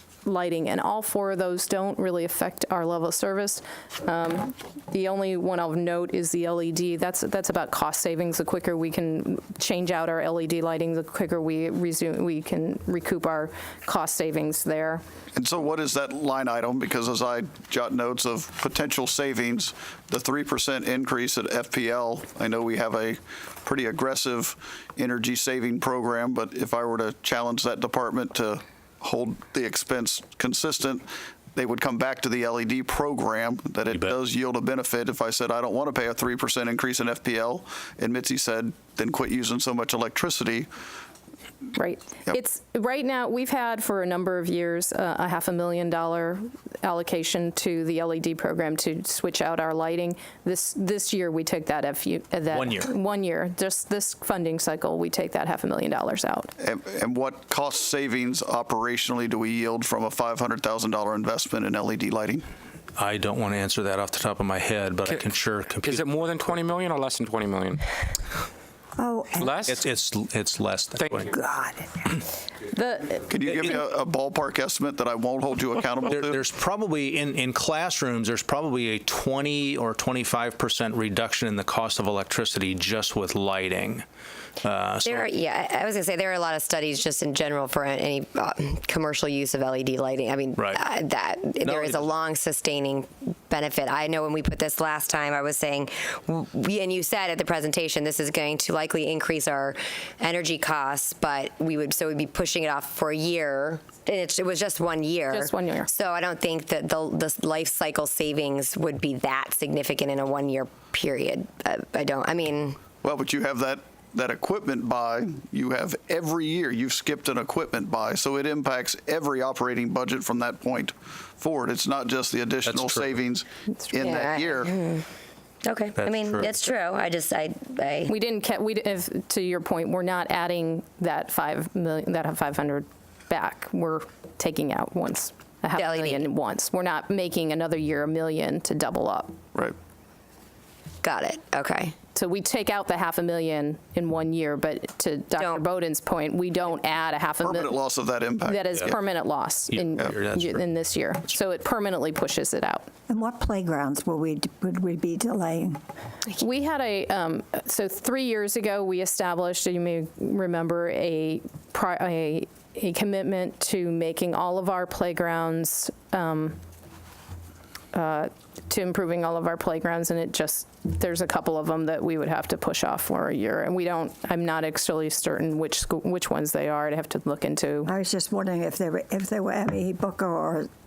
lighting, and all four of those don't really affect our level of service. Um, The only one of note is the LED. That's, that's about cost savings. The quicker we can change out our LED lighting, the quicker we resume, we can recoup our cost savings there. And so what is that line item? Because as I jot notes of potential savings, the 3% increase at FPL, I know we have a pretty aggressive energy saving program, but if I were to challenge that department to hold the expense consistent, they would come back to the LED program, that it bet. does yield a benefit. If I said, I don't want to pay a 3% increase in FPL, and Mitzi said, then quit using so much electricity, Right. Yep. It's, right now, we've had for a number of years, uh, a half a million dollar allocation to the LED program to switch out our lighting. This, this year, we took that, FU uh, that. One year. One year, just this funding cycle, we take that half a million dollars out. And and what cost savings operationally do we yield from a $500,000 investment in LED lighting? I don't want to answer that off the top of my head, but I can sure compute. Is it more than 20 million or less than 20 million? Oh, and Less? It's, it's, it's less than Thank 20. you. God. The, Can you give me a a ballpark estimate that I won't hold you accountable There, to? there's probably, in, in classrooms, there's probably a 20 or 25% reduction in the cost of electricity just with lighting. Uh, so- There are, yeah, I I was gonna say there are a lot of studies just in general for any uh, commercial use of LED lighting. I mean, Right. uh, that there is a it- long sustaining benefit. I know when we put this last time, I was saying, w- we, and you said at the presentation, this is going to likely increase our energy costs, but we would so we'd be pushing it off for a year. And it, it was just one year. Just one year. So I don't think that the, the life cycle savings would be that significant in a one year period. Uh, I don't. I mean. Well, but you have that, that equipment buy, you have every year, you've skipped an equipment buy, so it impacts every operating budget from that point forward. It's not just the additional true. savings in Yeah, I- Mm-hmm. that year. Okay, I That's mean, true. that's true. I just, I, I, we didn't, ca- we, di- if, to your point, we're not adding that 5 million, that 500 back. We're taking out once, a half The LED. million once. We're not making another year a million to double up. Right. got it. Okay. So we take out the half a million in one year, but to Dr. Don't. Bowden's point, we don't add a half a Permanent million. loss of that impact. That is permanent loss in, Yeah, that's true. in this year. So it permanently pushes it out. And what playgrounds will we, would we be delaying? We had a, um, so three years ago, we established, you may remember, a, pri- a, a commitment to making all of our playgrounds, um, uh, to improving all of our playgrounds, and it just, there's a couple of them that we would have to push off for a year. And we don't, I'm not actually certain which, school- which ones they are. I'd have to look into. I was just wondering if there were, if there were any Booker or,